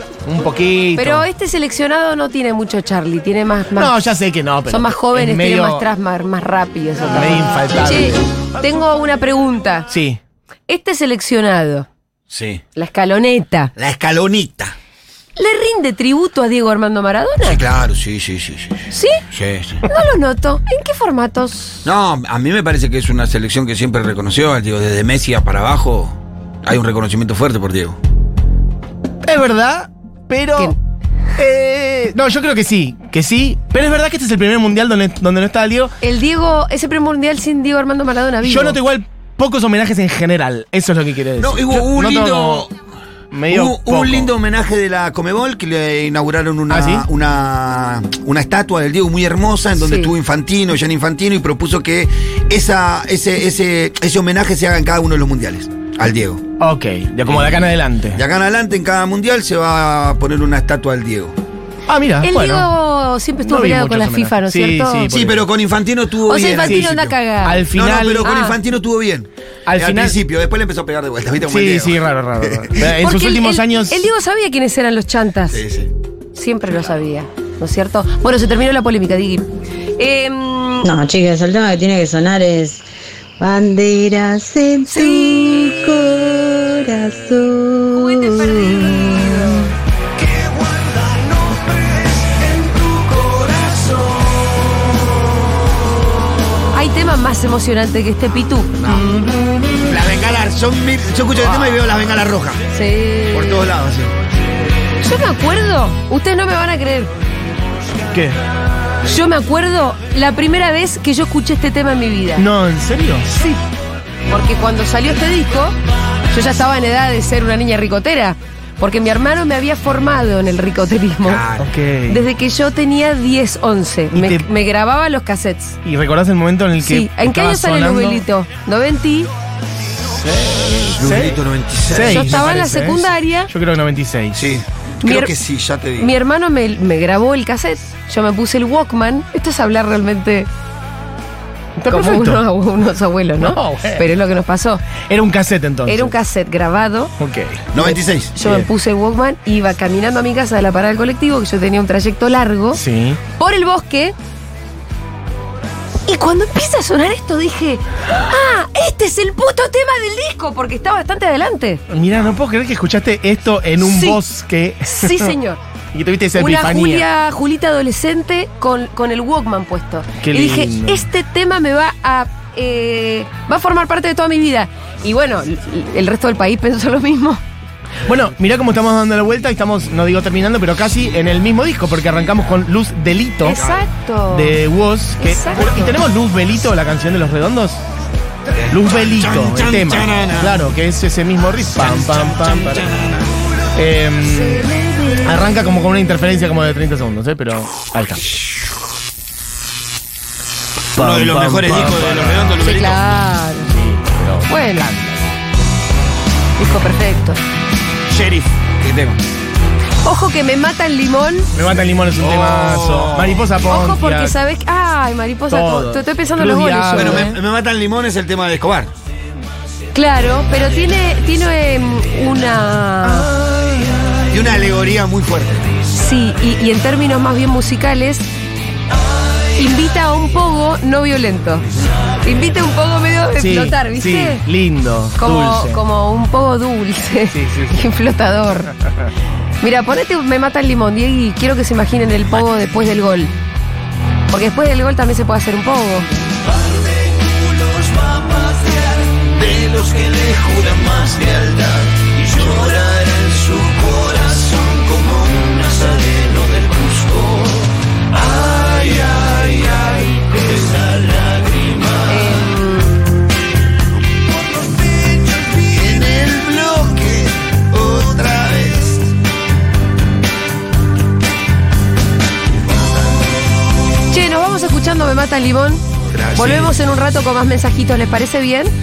Un poquito. Pero este seleccionado no tiene mucho Charlie, tiene más. más No, ya sé que no, pero. son más jóvenes, es medio- tienen más tras, más, más rápidos. medio infaltable. Che, tengo una pregunta. Sí. Este seleccionado, Sí. la escaloneta, La escalonita. ¿le rinde tributo a Diego Armando Maradona? Sí, claro, sí, sí, sí, sí. ¿Sí? Sí, sí. No lo noto. ¿En qué formatos? No, a mí me parece que es una selección que siempre reconoció, digo, desde Messi para abajo hay un reconocimiento fuerte por Diego. Es verdad, pero. eh, no, yo creo que sí, que sí. Pero es verdad que este es el primer mundial donde, donde no está el Diego. El Diego, ese primer mundial sin Diego Armando Maradona vivo. Yo noto igual pocos homenajes en general. Eso es lo que quiere decir. No, hubo Yo un noto lindo- como medio Hubo poco. un lindo homenaje de la Comebol que le inauguraron una, ¿Ah, sí? una, una estatua del Diego muy hermosa en donde Sí. estuvo Infantino, Jan Infantino, y propuso que esa, ese, ese, ese homenaje se haga en cada uno de los mundiales al Diego. Ok, ya como de acá en adelante. De acá en adelante, en cada mundial se va a poner una estatua al Diego. Ah, mira. El bueno. Diego siempre estuvo No vi peleado con la muchos FIFA, ¿no es homenajes. Sí, cierto? sí, Sí, pero con Infantino estuvo O sea, bien. al Infantino anda principio. cagada. Al No, final. no, pero con Ah. Infantino estuvo bien. Al Al, final- principio, después le empezó a pegar de vuelta. ¿viste? Como el sí, Diego. sí, raro, raro. raro. en Porque sus el- últimos el- años. El Diego sabía quiénes eran los chantas. Sí, sí. Siempre lo sabía, ¿no es cierto? Bueno, se terminó la polémica, Diggy. Eh, No, chicas, el tema que tiene que sonar es Banderas en tu corazón. Mm. hay tema más emocionante que este Pitu. Las bengalas son mil- Yo escucho el tema y veo las bengalas rojas. Sí. Por todos lados, sí. Oh, Yo me acuerdo, ustedes no me van a creer, ¿Qué? yo me acuerdo la primera vez que yo escuché este tema en mi vida. No, ¿en serio? Sí. Porque cuando salió este disco, yo ya estaba en edad de ser una niña ricotera. Porque mi hermano me había formado en el ricoterismo. Ok. Desde que yo tenía 10, 11. Y Me, te- me grababa los cassettes. ¿Y recordás el momento en el que. Sí. ¿En qué estaba año sale el sonando? Nubelito? 90. y- Lubrito 96. oh, Seis, Yo me estaba en la parece, ¿eh? secundaria. Yo creo que 96. Sí. Mi Creo her- que sí, ya te digo. Mi hermano me, me grabó el cassette. Yo me puse el Walkman. Esto es hablar realmente Está como perfecto. uno- unos abuelos, ¿no? No, bueno. Pero es lo que nos pasó. Era un cassette entonces. Era un cassette grabado. Ok. 96. Yo me puse el Walkman, iba caminando a mi casa de la parada del colectivo, que yo tenía un trayecto largo, Sí. por el bosque. Y cuando empieza a sonar esto dije, ah, este es el puto tema del disco, porque está bastante adelante. Mira, no puedo creer que escuchaste esto en un Sí. bosque. Sí, señor. Y tuviste esa Una epifanía. Julia, Julita adolescente con, con el Walkman puesto. Qué y dije, lindo. este tema me va a. eh, va a formar parte de toda mi vida. Y bueno, l- el resto del país pensó lo mismo. Bueno, mirá cómo estamos dando la vuelta y estamos, no digo terminando, pero casi en el mismo disco, porque arrancamos con Luz Delito Exacto. de Woz. que- Exacto. ¿Y tenemos Luz Belito, la canción de los redondos? Luz Belito, el tema. Claro, que es ese mismo riff. Pam, pam, pam, para. Em, arranca como con una interferencia como de 30 segundos, ¿eh? pero ahí está. Uno de los Pam, pam, mejores pam, discos de pam. los redondos Sí, Lubrito. claro. Bueno. Disco perfecto. Sheriff. ¿Qué tema? Ojo que me mata el limón. Me mata el limón, es un temazo. Mariposa Pontiac. Ojo porque sabes que. Ay, mariposa, Todo. te- te estoy pensando Luz los goles. Diablo. yo, Bueno, ¿eh? me, me matan limón es el tema de Escobar. Claro, pero tiene, tiene em, una. Y una alegoría muy fuerte. Sí, y, y en términos más bien musicales, invita a un pogo no violento. Invita a un pogo medio de Sí, flotar, ¿viste? Sí, lindo, Como, dulce. como un poco dulce Sí, sí, sí. y flotador. Mira, ponete Me Mata el Limón, Diego, y quiero que se imaginen el pogo después del gol. Porque después del gol también se puede hacer un pogo. pasear de los que le juran más lealtad y llorar en su corazón como un nazareno del Cusco. Ay, ay, ay, esa lágrima. En el bloque, otra vez. Che, nos vamos escuchando Me Mata el Limón. Volvemos en un rato con más mensajitos, ¿les parece bien?